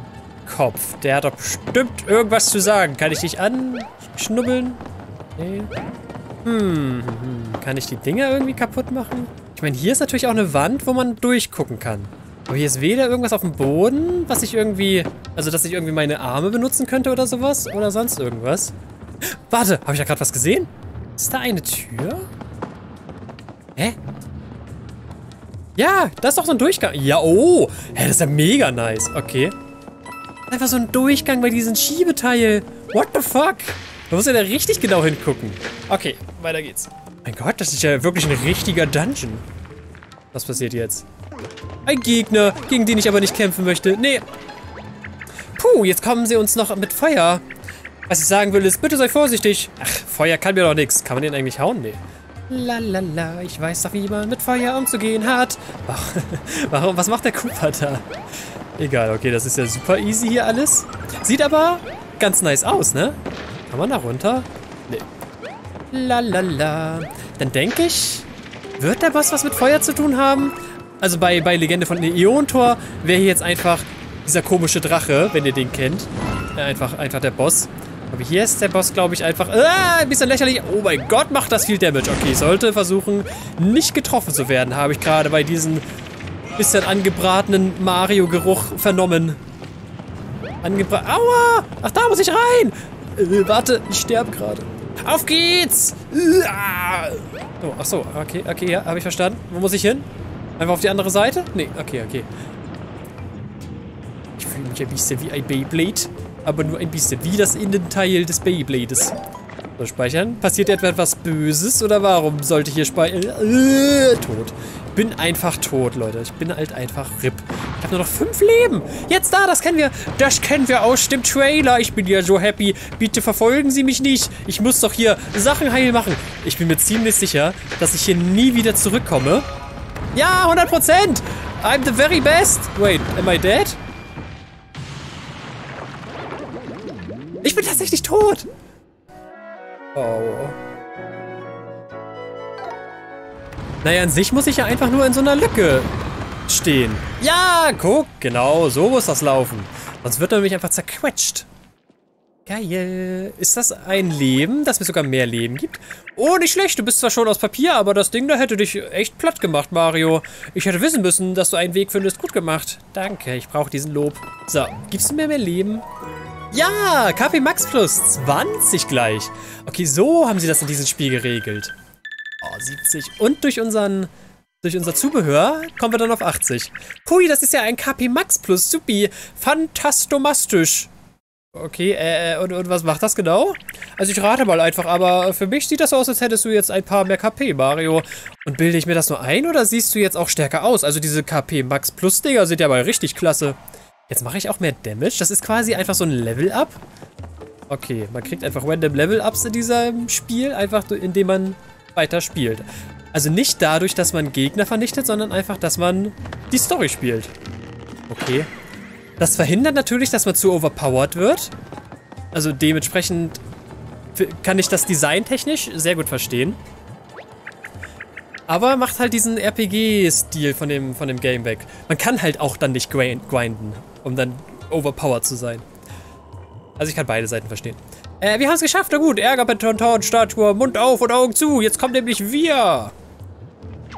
Kopf. Der hat doch bestimmt irgendwas zu sagen. Kann ich dich anschnubbeln? Nee. Hm, kann ich die Dinger irgendwie kaputt machen? Ich meine, hier ist natürlich auch eine Wand, wo man durchgucken kann. Aber hier ist weder irgendwas auf dem Boden, was ich irgendwie... Also, dass ich irgendwie meine Arme benutzen könnte oder sowas. Oder sonst irgendwas. Warte, habe ich da gerade was gesehen? Ist da eine Tür? Hä? Ja, da ist doch so ein Durchgang. Ja, oh. Hä, das ist ja mega nice. Okay. Einfach so ein Durchgang bei diesem Schiebeteil. What the fuck? Da muss ja da richtig genau hingucken. Okay, weiter geht's. Mein Gott, das ist ja wirklich ein richtiger Dungeon. Was passiert jetzt? Ein Gegner, gegen den ich aber nicht kämpfen möchte. Nee. Puh, jetzt kommen sie uns noch mit Feuer. Was ich sagen will ist, bitte sei vorsichtig. Ach, Feuer kann mir doch nichts. Kann man den eigentlich hauen? Nee. Lalala, ich weiß doch, wie man mit Feuer umzugehen hat. Warum, was macht der Cooper da? Egal, okay, das ist ja super easy hier alles. Sieht aber ganz nice aus, ne? Kann man da runter? Nee. Lalala. Dann denke ich, wird der Boss was mit Feuer zu tun haben? Also bei, bei Legende von Iontor wäre hier jetzt einfach dieser komische Drache, wenn ihr den kennt. Äh, einfach, einfach der Boss. Aber hier ist der Boss, glaube ich, einfach äh, ein bisschen lächerlich. Oh mein Gott, macht das viel Damage. Okay, ich sollte versuchen, nicht getroffen zu werden, habe ich gerade bei diesem bisschen angebratenen Mario-Geruch vernommen. Angebrat... Aua! Ach, da muss ich rein! Äh, warte, ich sterbe gerade. Auf geht's! Oh, ach so, okay, okay, ja, habe ich verstanden. Wo muss ich hin? Einfach auf die andere Seite? Nee, okay, okay. Ich fühle mich ein bisschen wie ein Beyblade, aber nur ein bisschen wie das Innenteil des Beyblades. So, speichern. Passiert etwa etwas Böses oder warum sollte ich hier speichern? Äh, tot. Bin einfach tot, Leute. Ich bin halt einfach RIP. Ich habe nur noch fünf Leben. Jetzt da, das kennen wir. Das kennen wir aus dem Trailer. Ich bin ja so happy. Bitte verfolgen Sie mich nicht. Ich muss doch hier Sachen heil machen. Ich bin mir ziemlich sicher, dass ich hier nie wieder zurückkomme. Ja, 100 Prozent. I'm the very best. Wait, am I dead? Tot. Oh. Naja, an sich muss ich ja einfach nur in so einer Lücke stehen. Ja, guck, genau, so muss das laufen. Sonst wird er nämlich einfach zerquetscht. Geil. Ist das ein Leben, das mir sogar mehr Leben gibt? Oh, nicht schlecht. Du bist zwar schon aus Papier, aber das Ding da hätte dich echt platt gemacht, Mario. Ich hätte wissen müssen, dass du einen Weg findest. Gut gemacht. Danke, ich brauche diesen Lob. So, gibst du mir mehr Leben? Ja, KP Max Plus 20 gleich. Okay, so haben sie das in diesem Spiel geregelt. Oh, 70. Und durch unseren... Durch unser Zubehör kommen wir dann auf 80. Hui, das ist ja ein KP Max Plus. Supi. Fantastomastisch. Okay, äh, äh, und, und was macht das genau? Also ich rate mal einfach, aber für mich sieht das aus, als hättest du jetzt ein paar mehr KP, Mario. Und bilde ich mir das nur ein oder siehst du jetzt auch stärker aus? Also diese KP Max Plus Dinger sind ja mal richtig klasse. Jetzt mache ich auch mehr Damage. Das ist quasi einfach so ein Level-Up. Okay, man kriegt einfach random Level-Ups in diesem Spiel, einfach indem man weiter spielt. Also nicht dadurch, dass man Gegner vernichtet, sondern einfach, dass man die Story spielt. Okay. Das verhindert natürlich, dass man zu overpowered wird. Also dementsprechend kann ich das designtechnisch sehr gut verstehen. Aber macht halt diesen RPG-Stil von dem, von dem Game weg. Man kann halt auch dann nicht grinden, um dann overpowered zu sein. Also ich kann beide Seiten verstehen. Äh, wir haben es geschafft, na gut. Ärger, Beton, Statue, Mund auf und Augen zu. Jetzt kommt nämlich wir.